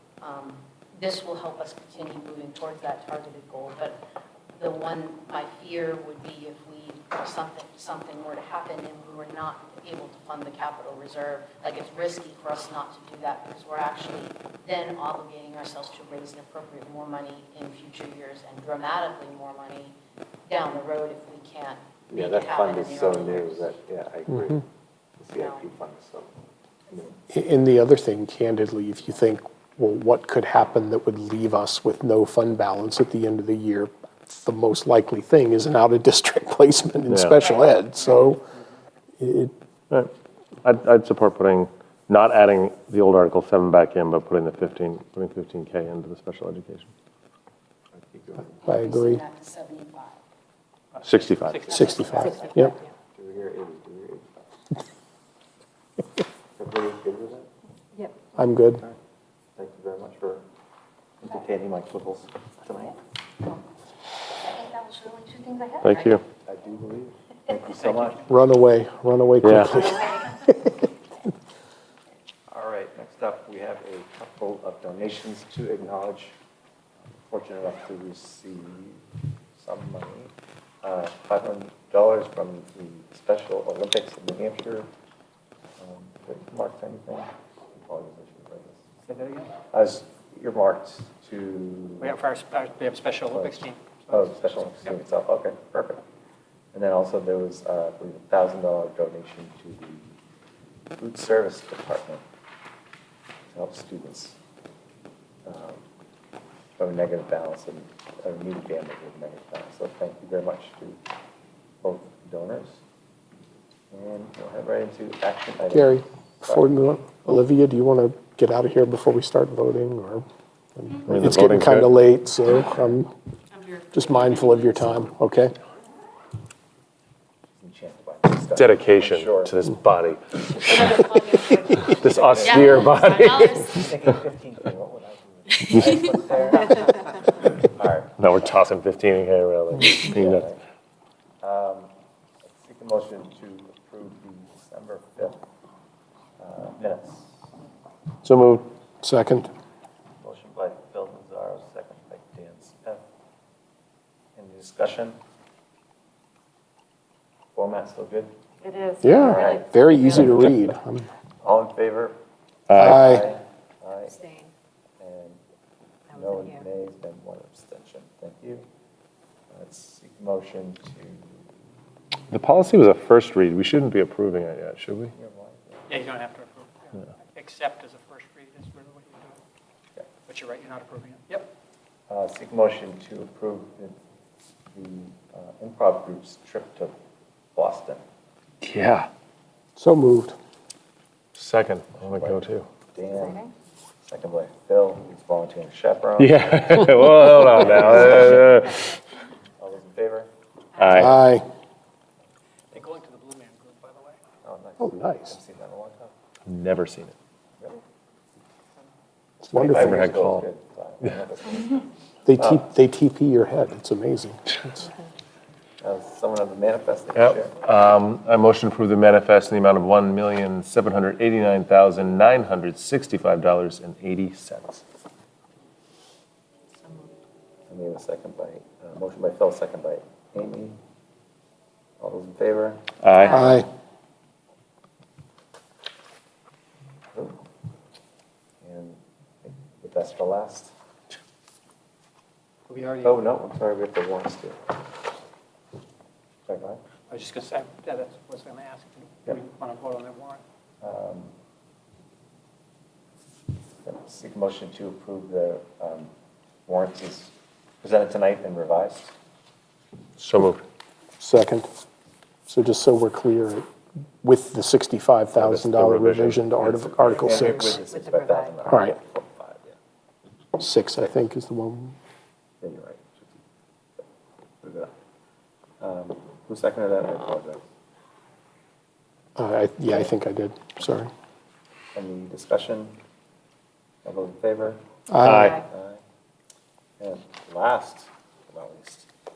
Um, This will help us continue moving towards that targeted goal, but the one, my fear would be if we, if something, something were to happen and we were not able to fund the capital reserve, like it's risky for us not to do that because we're actually then obligating ourselves to raise and appropriate more money in future years and dramatically more money down the road if we can't. Yeah, that fund is so new that, yeah, I agree. The CIP fund is so new. And the other thing, candidly, if you think, well, what could happen that would leave us with no fund balance at the end of the year? The most likely thing is an out-of-district placement in Yeah. special ed, so it, I'd, I'd support putting, not adding the old Article 7 back in, but putting the 15, putting 15K into the special education. I agree. Back to 75. 65. 65, yep. Do we hear 80, do we hear 85? Everybody good with that? Yep. I'm good. Thank you very much for entertaining my quibbles tonight. I think that was the only two things I had. Thank you. I do believe. Thank you so much. Run away, run away Yeah. quickly. All right, next up, we have a couple of donations to acknowledge. Fortunate enough to receive some money. Uh, $500 from the Special Olympics in New Hampshire. Um, that Marked anything? Apologies, I should write this. Say that again? As earmarked to. We have, our, our- we have a Special Olympics team. Oh, the Special Olympics team itself, okay, perfect. And then also there was, uh, I believe, a thousand dollar donation to the food service department to help students um, from a negative balance and, or new families with negative balance. So thank you very much to both donors. And we'll head right into action items. Gary, before Sorry. we move on, Olivia, do you want to get out of here before we start voting, or? I mean, the It's getting voting's kind good. of late, so I'm just mindful of your time, okay? Enchanted by this stuff. Dedication Sure. to this body, Thank this austere body. Thinking 15, what would I do? I put there. All right. No, we're tossing 15K around like peanuts. Um, I Seek a motion to approve the December 5th uh, minutes. So moved. Second, Motion by Phil Nazaro, second by Dan Smith. Any discussion? Format still good? It is. yeah, Alright. very easy to read. Um, I'm- All in favor? Uh, Aye. Aye. Abstain. And I no wasn't here. nays and one abstention. Thank you. Let's seek a motion to, The policy was a first read. We shouldn't be approving it yet, should we? Yeah, you don't have to approve. Except as a first read is really what you're doing. But you're right, you're not approving it. Yep. uh, seek a motion to approve the- the uh, improv group's trip to Boston. Yeah. So moved. Second, I want to go too. Dan, second by Phil, who's volunteering to chaperone. Yeah, well, hold on now. Uh, All those in favor? Aye. Aye. They're going to the Blue Man Group, by the way. Oh, nice. Oh, nice. I've seen that in a long time. Never seen it. It's wonderful. Favorite head School call. is good. Uh, yeah. They T, they TP your head. It's amazing. It's- Uh, Someone on the manifest that you shared. Yep. Um, I motion to approve the manifest in the amount of one million seven hundred eighty-nine thousand nine hundred sixty-five dollars and eighty cents. I made a second by, uh, motion by Phil, second by Amy. All those in favor? Aye. Aye. And I think the best for last. We already, Oh, no, I'm sorry, we have the warrants too. Sorry, go ahead. I was just going to say, yeah, that's what I was going to ask. Do we want to vote on that warrant? Yep, Seek a motion to approve the um, warrants as presented tonight and revised. So moved. Second. So just so we're clear, with the $65,000 revision to Arti- Article Yeah, Six, With the With the sixty-five thousand. All right. Five, yeah. six, I think, is the one. Yeah, you're right. Move it up. Um, Who seconded that? I apologize. Uh, I- Yeah, I think I did. Sorry. Any discussion? All those in favor? Aye. Aye. And last, but not least.